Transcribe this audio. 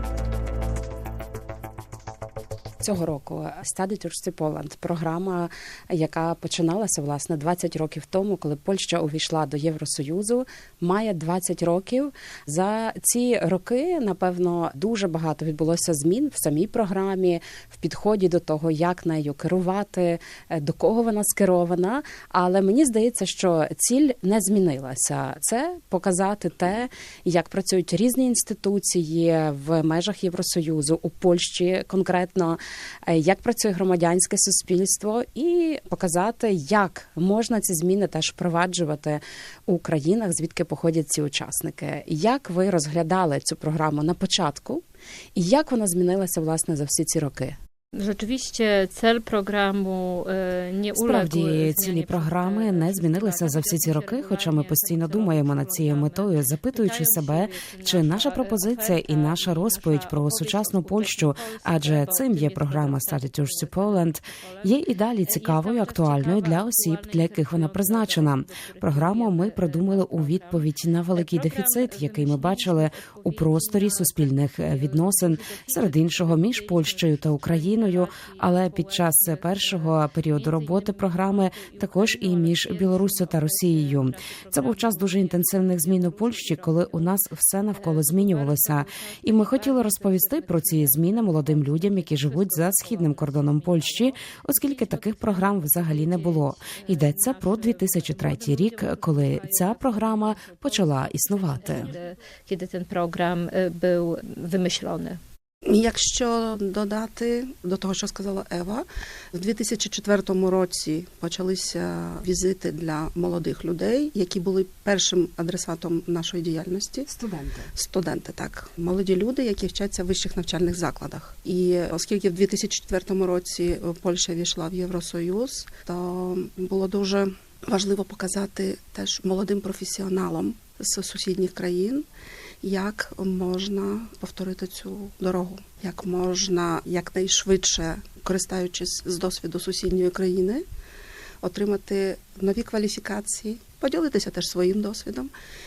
Цього року Study Poland – програма, яка починалася власне 20 років тому, коли Польща увійшла до Євросоюзу, має 20 років. За ці роки, напевно, дуже багато відбулося змін в самій програмі, в підході до того, як нею керувати, е, до кого вона скерована. Але мені здається, що ціль не змінилася. Це показати те, як працюють різні інституції в межах Євросоюзу у Польщі конкретно як працює громадянське суспільство, і показати, як можна ці зміни теж впроваджувати у країнах, звідки походять ці учасники. Як ви розглядали цю програму на початку, і як вона змінилася власне за всі ці роки? Rzeczywiście cel programu nie uległ Справді цілі програми не змінилися за всі ці роки, хоча ми постійно думаємо над цією метою, запитуючи себе, чи наша пропозиція і наша розповідь про сучасну Польщу, адже цим є програма Study Tours to Poland, є і далі цікавою, актуальною для осіб, для яких вона призначена. Програму ми придумали у відповідь на великий дефіцит, який ми бачили у просторі суспільних відносин серед іншого між Польщею та Україною. Але під час першого періоду роботи програми також і між Білоруссю та Росією. Це був час дуже інтенсивних змін у Польщі, коли у нас все навколо змінювалося. І ми хотіли розповісти про ці зміни молодим людям, які живуть за східним кордоном Польщі, оскільки таких програм взагалі не було. Йдеться про 2003 рік, коли ця програма почала існувати. Kiedy, kiedy ten program e, był wymyślony. Якщо додати до того, що сказала Ева, в 2004 році почалися візити для молодих людей, які були першим адресатом нашої діяльності. Студенти. Студенти, так, молоді люди, які вчаться в вищих навчальних закладах. І оскільки в 2004 році Польща війшла в Євросоюз, то було дуже важливо показати теж молодим професіоналам з сусідніх країн, як можна повторити цю дорогу, як можна якнайшвидше, користуючись з досвіду сусідньої країни, отримати нові кваліфікації, поділитися теж своїм досвідом.